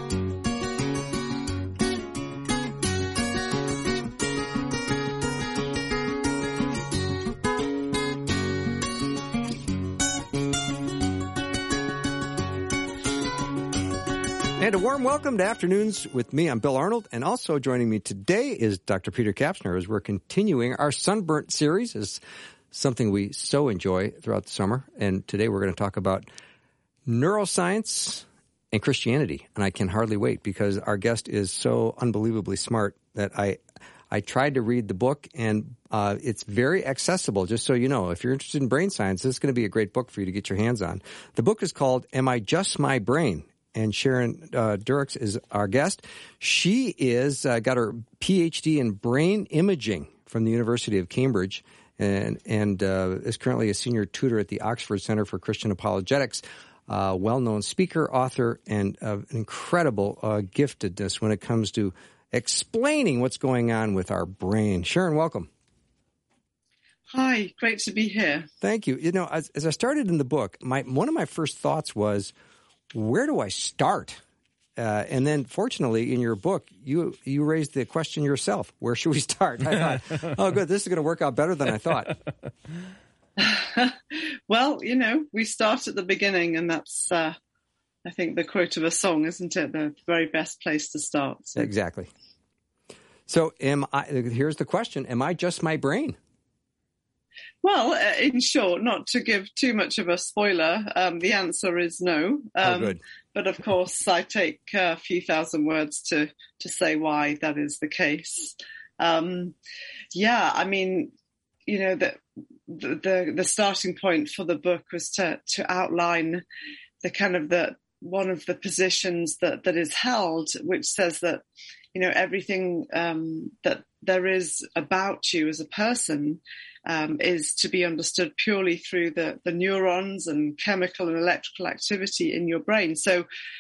Warm welcome to Afternoons with me. I'm Bill Arnold. And also joining me today is Dr. Peter Kapsner as we're continuing our Sunburnt series is something we so enjoy throughout the summer. And today we're going to talk about neuroscience and Christianity. And I can hardly wait because our guest is so unbelievably smart that I I tried to read the book and uh, it's very accessible. Just so you know, if you're interested in brain science, this is going to be a great book for you to get your hands on. The book is called "Am I Just My Brain?" And Sharon uh, Dirckx is our guest. She is uh, got her PhD in brain imaging from the University of Cambridge, and and uh, is currently a senior tutor at the Oxford Center for Christian Apologetics. Uh, well-known speaker, author, and incredible uh, giftedness when it comes to explaining what's going on with our brain. Sharon, welcome. Hi, great to be here. Thank you. You know, as, as I started in the book, my one of my first thoughts was where do I start? Uh, and then, fortunately, in your book, you you raised the question yourself: Where should we start? I thought, oh, good, this is going to work out better than I thought. well, you know, we start at the beginning, and that's, uh, I think, the quote of a song, isn't it? The very best place to start. So. Exactly. So, am I? Here's the question: Am I just my brain? Well, uh, in short, not to give too much of a spoiler, um, the answer is no. Um, oh, good. But of course, I take a few thousand words to to say why that is the case. Um, yeah, I mean, you know, the, the the starting point for the book was to to outline the kind of the one of the positions that that is held, which says that you know everything um, that there is about you as a person um, is to be understood purely through the, the neurons and chemical and electrical activity in your brain. So